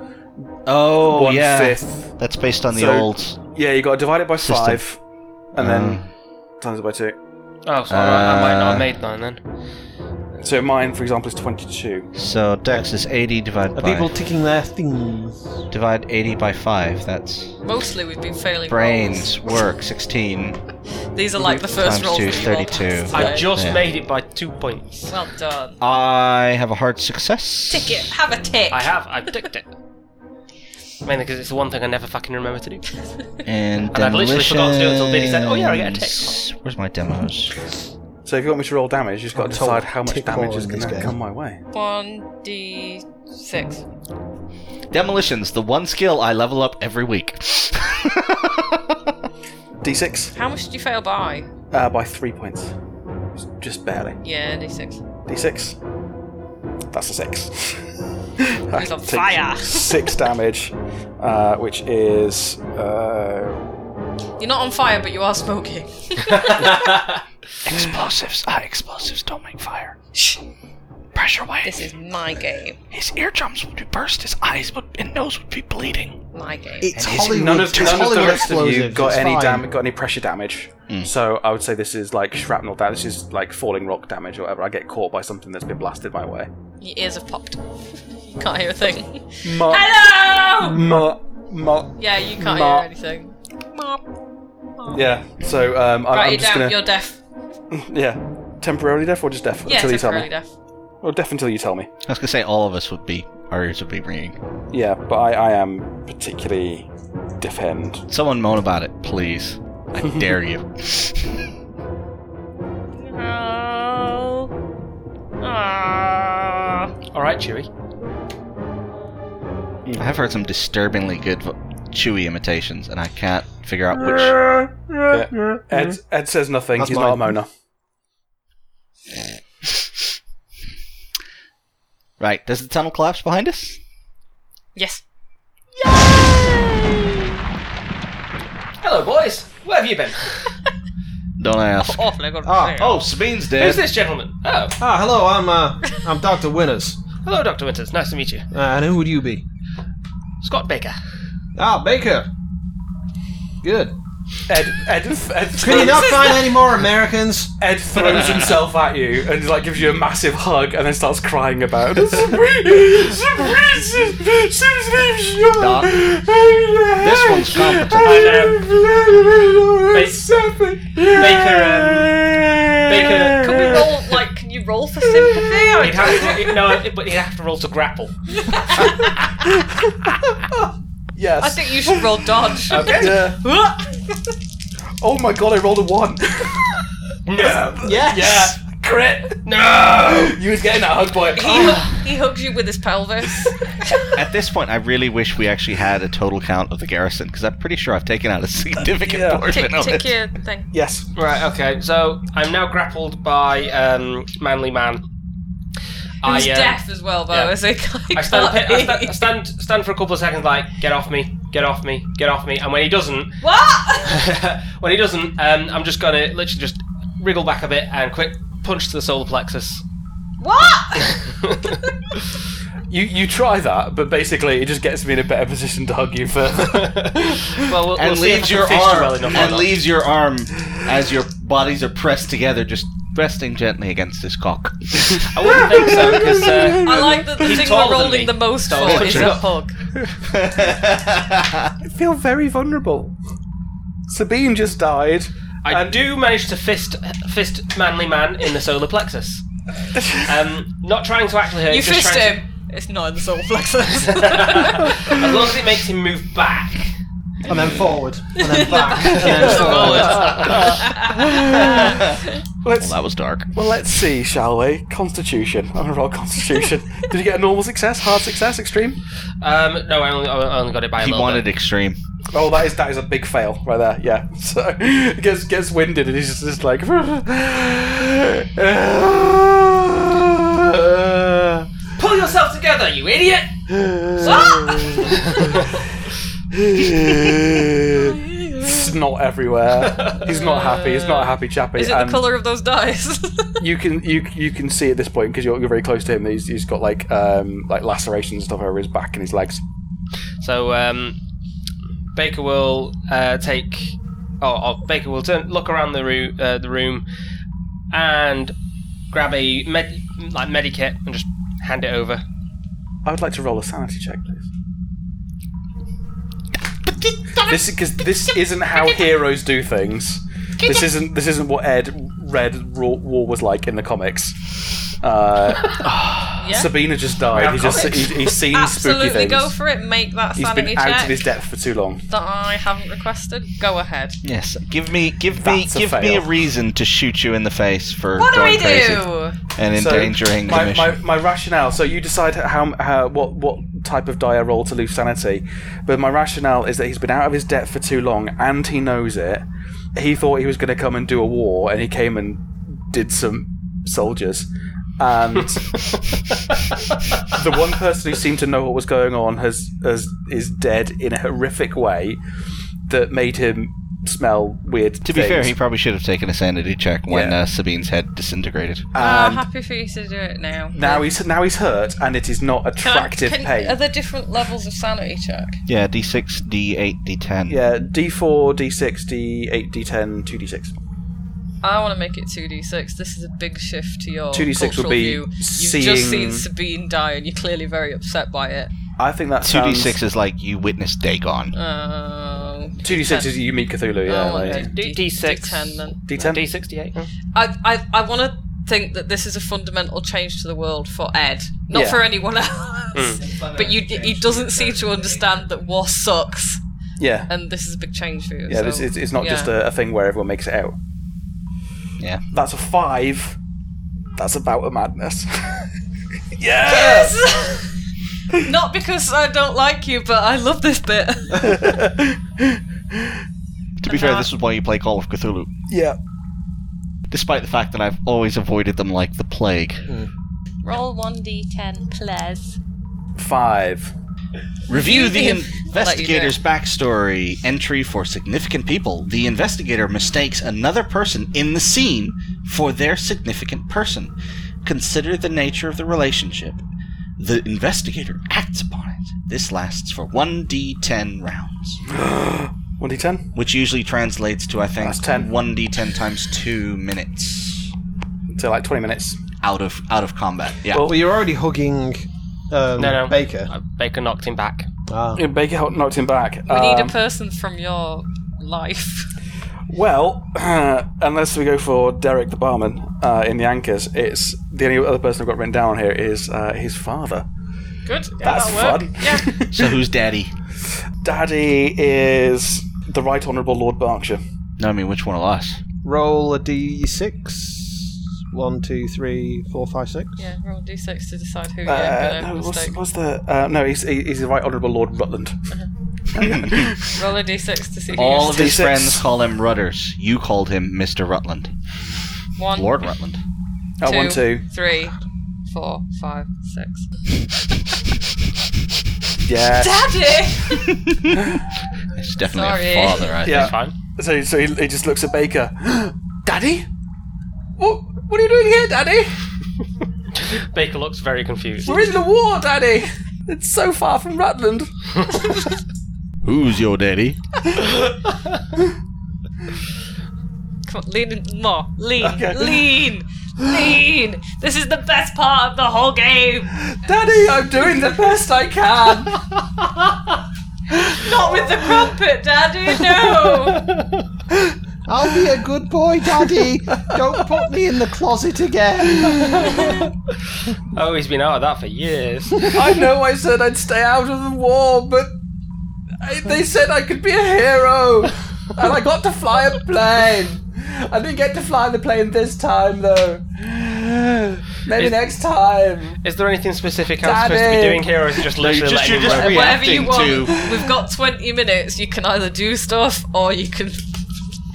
Oh one fifth. yeah. That's based on the So- old. Yeah, you got to divide it by System. five, and then Mm. times it by two. Oh, sorry, I might not Uh, have made mine then. So mine, for example, is twenty-two. So dex is eighty divided Are by people ticking their things? divide eighty by five. That's Mostly we've been failing rolls. brains work sixteen. These are like the first Times rolls two that is you rolled 32. past I today. just Yeah. made it by two points. Well done. I have a hard success. Tick it. Have a tick. I have. I've ticked it. Mainly because it's the one thing I never fucking remember to do. And, And I'd literally forgotten to do it until Billy said, "Oh, yeah, I get a tick." demolitions. Where's my demos? So if you want me to roll damage, you just got I'm to told decide how much tick roll damage is in going this to game. come my way. One d six. Demolitions, the one skill I level up every week. D6 How much did you fail by? uh, by three points, just barely. Yeah, d six. D6. That's a six. He's on Takes fire. six damage, uh, which is uh, You're not on fire, but you are smoking. explosives. Ah, explosives don't make fire. Shh. Pressure wise, This is my game. his eardrums would be burst, his eyes would, and nose would be bleeding. My game. It's And is Hollywood. none of it's none of Hollywood the rest of you explosives, got it's any fine. dam- got any pressure damage. So I would say this is like shrapnel damage. This is like falling rock damage or whatever. I get caught by something that's been blasted my way. Your ears have popped. You can't hear a thing. Ma- Hello. ma- ma- Yeah, you can't Ma- hear anything. Mop. yeah. So um, I'm, Write I'm it just down. gonna You're deaf. yeah. Temporarily deaf or just deaf Yeah, until you tell temporarily deaf. me? Or deaf until you tell me. I was gonna say all of us would be, our ears would be ringing. Yeah, but I, I am particularly defend. Someone moan about it, please. I dare you. No. Ah. All right, Chewy. I've heard some disturbingly good vo- Chewy imitations, and I can't figure out which. Yeah. Ed, Ed says nothing. That's He's not a mine. moaner. Right, does the tunnel collapse behind us? Yes. Hello, boys. Where have you been? Don't ask. Awfully good. Ah, player. Oh, Sabine's Who's dead. this gentleman? Oh, Ah, hello. I'm uh, I'm Doctor Winters. hello, Doctor Winters. Nice to meet you. Uh, and who would you be? Scott Baker. Ah, Baker. Good. Ed, Ed, Can Ed, you throws, not find any more Americans? Ed throws himself at you and like gives you a massive hug and then starts crying about it. Doc, this This one's competent. I know. Baker, Can we roll? Like, can you roll for sympathy? He'd have to, no, but he'd have to roll to grapple. Yes. I think you should roll dodge. Yeah. Oh my god, I rolled a one. No. Yes. Yeah. Crit. No. you was getting that hug boy. He, hug- he hugs you with his pelvis. At this point, I really wish we actually had a total count of the garrison, because I'm pretty sure I've taken out a significant Yeah. portion Tick, of tick it. your thing. Yes. Right. Okay. So I'm now grappled by um, manly man. He's I, uh, deaf as well, though, yeah. is he? I stand, I, stand, I stand stand for a couple of seconds, like get off me, get off me, get off me, and when he doesn't, What? when he doesn't, um, I'm just gonna literally just wriggle back a bit and quick punch to the solar plexus. What? You you try that, but basically it just gets me in a better position to hug you further. Well, we'll, And we'll see if I leaves can your fist you arm. well enough or and not. leaves your arm as your bodies are pressed together, just resting gently against his cock. I wouldn't think so because uh, I like that the He's thing we're taller than rolling me. the most So for it's is true. a hug. I feel very vulnerable. Sabine just died. I do manage to fist fist manly man in the solar plexus. Um, not trying to actually hurt. You just fist trying to- him. It's not in the soul plexus. as long as it makes him move back. And then forward. And then back. and then forward. Let's Well, that was dark. well let's see, shall we? Constitution. I'm gonna roll Constitution. Did you get a normal success, hard success, extreme? Um, no, I only, I only got it by a He little wanted bit. extreme. Oh, that is that is a big fail right there. Yeah. So he gets gets winded and he's just, just like. He's Pull yourself together, you idiot! not everywhere. He's not happy. He's not a happy chappy. Is it the um, and colour of those dice? You can you you can see at this point because you're, you're very close to him. that He's, he's got like um like lacerations and stuff over his back and his legs. So um, Baker will uh, take, or, or Baker will turn, look around the, roo- uh, the room, and grab a med- like medikit and just hand it over. I would like to roll a sanity check, please. This because this isn't how heroes do things. This isn't this isn't what Ed read Raw War was like in the comics. Uh, Yeah. Sabina just died. He just comics. he, he's seen spooky Absolutely things. go for it. Make that he's sanity been out check of his depth for too long. that I haven't requested. Go ahead. Yes. Give me, give me, That's a give me a fail. reason to shoot you in the face for What do going we crazy do? and endangering the my, mission. my, my rationale. So you decide how, how what what type of die I roll to lose sanity, but my rationale is that he's been out of his depth for too long, and he knows it. He thought he was going to come and do a war, and he came and did some soldiers. And the one person who seemed to know what was going on has, has is dead in a horrific way that made him smell weird. To be fair, things. he probably should have taken a sanity check when Yeah. uh, Sabine's head disintegrated. I'm happy for you to do it now. Um, now he's now he's hurt, and it is not Can I- attractive can- pain. Are there different levels of sanity check? Yeah, D6, D8, D10. Yeah, D4, D6, D8, D10, 2D6. I want to make it 2d6. This is a big shift to your 2d6 cultural would be view. You've just seeing- seen Sabine die, and you're clearly very upset by it. I think that 2d6 sounds- is like you witnessed Dagon. Uh, Um, 2D6 is you meet Cthulhu, yeah. Oh, I want like- to do D6. D10 then. D10? D68. I, I, I want to think that this is a fundamental change to the world for Ed, not Yeah. Hmm. for anyone else. But you, he doesn't seem to understand that war sucks. Yeah. and this is a big change for you. Yeah, so, this it's, it's not just yeah. a, a thing where everyone makes it out. Yeah. That's a five. That's about a madness. yeah. Not because I don't like you, but I love this bit. To be fair, this is why you play Call of Cthulhu, Yeah. despite the fact that I've always avoided them like the plague. Hmm. Roll 1d10, please. Five. Review the I'll let investigator's backstory entry for significant people. The investigator mistakes another person in the scene for their significant person. Consider the nature of the relationship. The investigator acts upon it. This lasts for 1d10 rounds, One d ten. which usually translates to, I think, That's 10. 1d10 times 2 minutes So like twenty minutes. out of out of combat. Yeah. Well- Well, you're already hugging um, No, no. Baker. Uh, Baker knocked him back. Ah. Yeah, Baker helped- knocked him back. We need a Um, person from your life. well, unless we go for Derek the barman uh, in the anchors, it's the only other person I've got written down here is uh, his father. Good. Yeah, That's that'll work. fun. Yeah. so who's daddy? Daddy is the Right Honourable Lord Berkshire. No, I mean, which one of us? Roll a d6. One, two, three, four, five, six. yeah. Roll d6 to decide who Uh, you're no, gonna what's, mistake. what's the? Uh, no, he's, he- he's the Right Honourable Lord Rutland. Roll a d6 to see who. All All of his D6. friends call him Rudders. You called him Mr. Rutland. one, Lord Rutland. Uh, one, two. three, four, five, six. Yeah. Daddy. It's definitely Sorry. a father, I Yeah. It's fine. So, so he, he just looks at Baker. Daddy? What, what are you doing here, Daddy? Baker looks very confused. We're in the war, Daddy! It's so far from Rutland. Who's your daddy? Come on, lean in more. Lean. Okay. Lean. Lean. This is the best part of the whole game. Daddy, I'm doing the best I can! Not with the crumpet, Daddy. No. I'll be a good boy, Daddy. Don't put me in the closet again. Oh, he's been out of that for years. I know I said I'd stay out of the war, but I, they said I could be a hero! And I got to fly a plane! I didn't get to fly the plane this time, though. Maybe Is- next time. Is there anything specific I'm supposed to be Daddy. doing here, or is it just literally just- letting you're him just roam? re- Whatever you Reacting want. to- We've got 20 minutes. You can either do stuff or you can